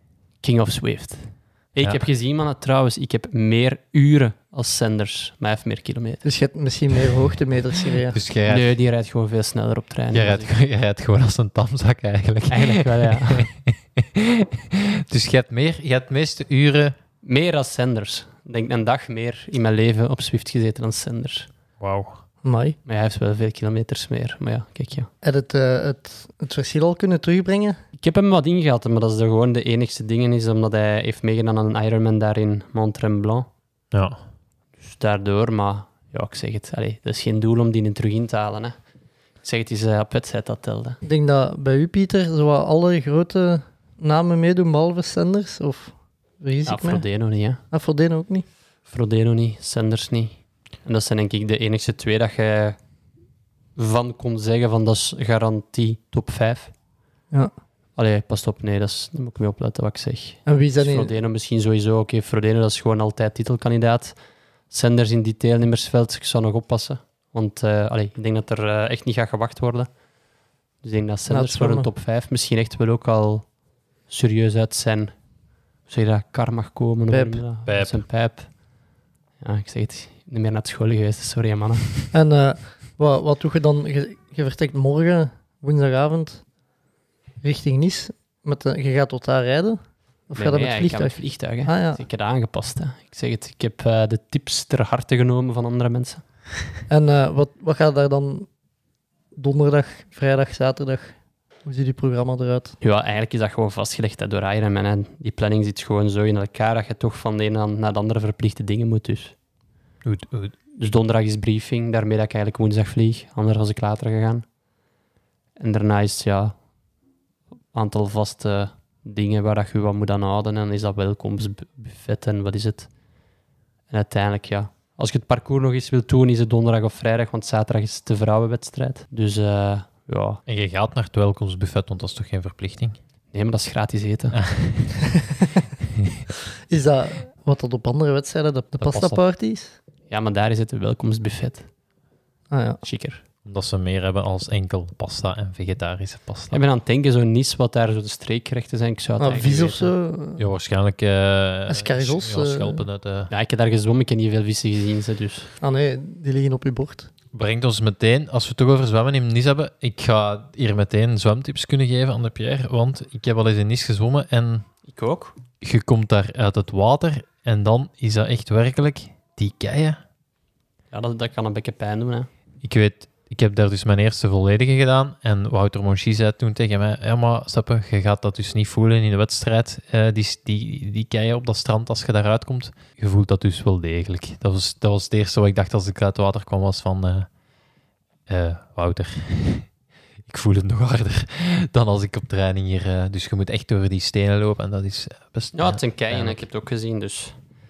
King of Swift. Ik Ja. heb gezien, mannen, trouwens, ik heb meer uren als Sanders, maar hij heeft meer kilometer. Dus je hebt misschien meer hoogtemeters gereden. Dus jij rijdt, Nee, die rijdt gewoon veel sneller op trein. jij rijdt, jij rijdt gewoon als een tamzak eigenlijk. Eigenlijk wel, ja. dus je hebt, meer, je hebt de meeste uren. meer als Sanders. Ik denk een dag meer in mijn leven op Swift gezeten dan Sanders. Wauw. Mai. Maar hij heeft wel veel kilometers meer. Maar ja, kijk ja. Heb je het, eh, het, het verschil al kunnen terugbrengen? Ik heb hem wat ingehaald, maar dat is de- gewoon de enigste dingen is omdat hij heeft meegedaan aan een Ironman daar in Mont Tremblant. Ja. Dus daardoor, maar ja, ik zeg het. Allee, dat is geen doel om die in terug in te halen. Hè. Ik zeg het, is eh, op wedstrijd dat telde. Ik denk dat bij u, Pieter, zo wat alle grote namen meedoen, behalve Sanders. Of vergis Ja, ik me? Frodeno niet, hè. Ah, Frodeno ook niet. Frodeno niet, Sanders niet. En dat zijn denk ik de enige twee dat je van kon zeggen van dat is garantie top 5. Ja. Allee, pas op, nee, dat is, daar moet ik mee opletten wat ik zeg. En wie zijn Dus die? Frodeno misschien sowieso. Oké, Frodeno dat is gewoon altijd titelkandidaat. Sanders in die deelnemersveld, ik zou nog oppassen. Want eh, allee, ik denk dat er eh, echt niet gaat gewacht worden. Dus ik denk dat Sanders voor een zwemmen. top 5 misschien echt wel ook al serieus uit zijn zeg je dat, kar mag komen. of Pijp. hoe noem je dat? Pijp. Dat is een pijp. Ja, ik zeg het, niet meer naar het school geweest, sorry hè, mannen. En eh, wat, wat doe je dan? Je, je vertrekt morgen, woensdagavond, richting Nice. Met de, je gaat tot daar rijden? Of gaat Nee, dat met nee, het ik ga vliegtuig? vliegtuig, hè. Ah, ja. Dus ik heb dat aangepast. Hè. Ik zeg het, ik heb eh, de tips ter harte genomen van andere mensen. En eh, wat, wat gaat daar dan donderdag, vrijdag, zaterdag? Hoe ziet je programma eruit? Ja, eigenlijk is dat gewoon vastgelegd hè, door Ironman. Hè. Die planning zit gewoon zo in elkaar dat je toch van de ene aan- naar de andere verplichte dingen moet. Dus. dus donderdag is briefing, daarmee dat ik eigenlijk woensdag vlieg. Anders was ik later gegaan. En daarna is ja, een aantal vaste dingen waar dat je wat moet aan houden. En dan is dat welkomstbuffet en wat is het. En uiteindelijk, ja. Als je het parcours nog eens wilt doen, is het donderdag of vrijdag, want zaterdag is de vrouwenwedstrijd. Dus eh, ja, En je gaat naar het welkomstbuffet, want dat is toch geen verplichting? nee, maar dat is gratis eten. Is dat wat dat op andere wedstrijden, de, de pasta. pasta parties? Ja, maar daar is het een welkomstbuffet. Ah ja. Chiquer. Omdat ze meer hebben als enkel pasta en vegetarische pasta. Ik ben aan het denken, zo Nice, wat daar zo de streekrechten zijn. Ik zou het Ah, eigenlijk vis of weten. zo? Ja, waarschijnlijk... eh Escargots, ja, eh. schelpen uit, eh. Ja, ik heb daar gezwommen, ik heb niet veel vissen gezien. ze, Dus. Ah nee, die liggen op je bord. Brengt ons meteen, als we het toch over zwemmen in Nice hebben, ik ga hier meteen zwemtips kunnen geven aan de Pierre, want ik heb al eens in Nice gezwommen en Ik ook. je komt daar uit het water en dan is dat echt werkelijk die keien. Ja, dat, dat kan een beetje pijn doen. Hè. Ik weet, ik heb daar dus mijn eerste volledige gedaan en Wouter Monchi zei toen tegen mij, ja maar Steppe, je gaat dat dus niet voelen in de wedstrijd, eh, die, die, die keien op dat strand als je daaruit komt. Je voelt dat dus wel degelijk. Dat was, dat was het eerste wat ik dacht als ik uit het water kwam, was van, eh, eh, Wouter, ik voel het nog harder dan als ik op training hier... eh, dus je moet echt door die stenen lopen en dat is eh, best... Ja, het zijn keien, pijnlijk. ik heb het ook gezien. Dus